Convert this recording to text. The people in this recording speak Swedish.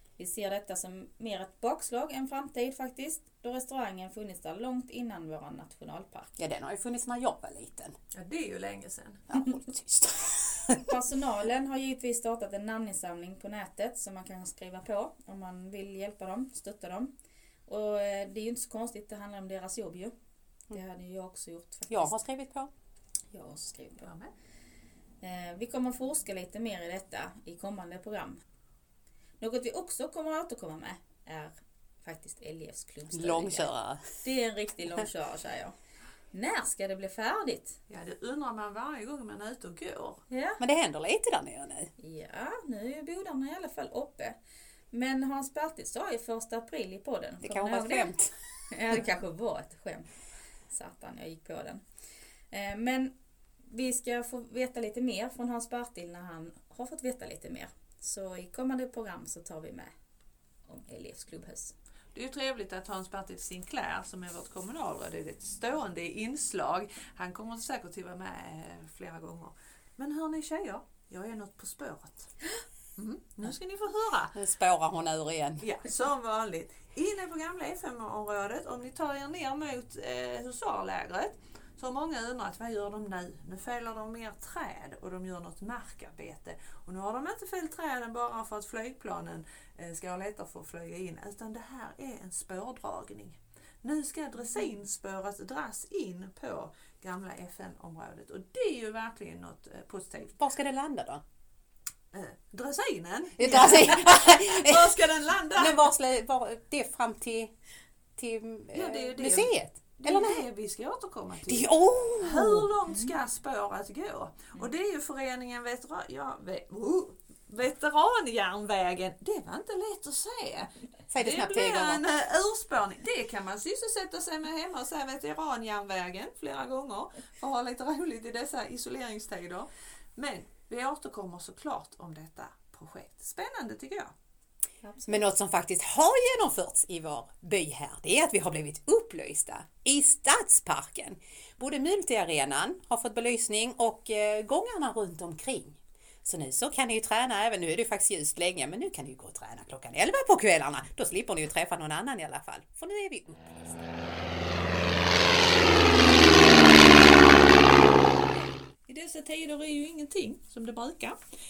Vi ser detta som mer ett bakslag än framtid faktiskt, då restaurangen funnits där långt innan vår nationalpark. Ja, den har ju funnits när jag var liten. Ja, det är ju länge sedan. Ja, håll tyst. Personalen har givetvis startat en namninsamling på nätet som man kan skriva på om man vill hjälpa dem, stötta dem. Och eh, det är ju inte så konstigt, det handlar om deras jobb ju. Det hade ju jag också gjort faktiskt. Jag har skrivit på. Jag har också skrivit på. Eh, Vi kommer att forska lite mer i detta i kommande program. Något vi också kommer att återkomma med är faktiskt LIFs klubbstudie. Långkörare. Det är en riktig långkörare säger jag. När ska det bli färdigt? Ja, det undrar man varje gång man är ute och går. Ja, Men det händer lite där nere nu. ja nu är ju bodarna i alla fall uppe. Men Hans Bertil sa ju första april i podden. Det Kommer kan ni vara ihåg ett skämt. Ja, det kanske var ett skämt. Satan, jag gick på den. Eh, Men vi ska få veta lite mer från Hans Bertil när han har fått veta lite mer. Så i kommande program så tar vi med om Elevs klubbhus. Det är ju trevligt att Hans-Bertil Sinclair som är vårt kommunalråd, det är ett stående inslag. Han kommer säkert att vara med eh, flera gånger. Men hör ni tjejer, jag är något på spåret. Mm, nu ska ni få höra. Nu spårar hon ur igen. Ja, som vanligt. Inne på gamla FM-området, om ni tar er ner mot eh, husarlägret, så har många undrat vad gör de nu? Nu fäller de mer träd och de gör något markarbete. Och nu har de inte fällt träden bara för att flygplanen eh, ska ha lättare för att flyga in, utan det här är en spårdragning. Nu ska dressinspåret dras in på gamla FN-området och det är ju verkligen något eh, positivt. Var ska det landa då? Eh, dressinen, var ska den landa? Men var, var det är fram till, till Ja, det är det. museet? Det Eller är nej? det vi ska återkomma till. Det oh! Hur långt ska spåret gå? Och det är ju föreningen veteran, ja, oh, Veteranjärnvägen. Det var inte lätt att se. Säg det Det snabbt blir en uh, urspårning. Det kan man sysselsätta sig med hemma och säga veteranjärnvägen flera gånger för att ha lite roligt i dessa isoleringstider. Men vi återkommer såklart om detta projekt. Spännande tycker jag. Men något som faktiskt har genomförts i vår by här, det är att vi har blivit upplysta i Stadsparken. Både multiarenan har fått belysning och eh, gångarna runt omkring. Så nu så kan ni ju träna även, nu är det ju faktiskt ljust länge, men nu kan ni ju gå och träna klockan 11 på kvällarna. Då slipper ni ju träffa någon annan i alla fall, för nu är vi upplysta. I dessa tider är ju ingenting som det brukar.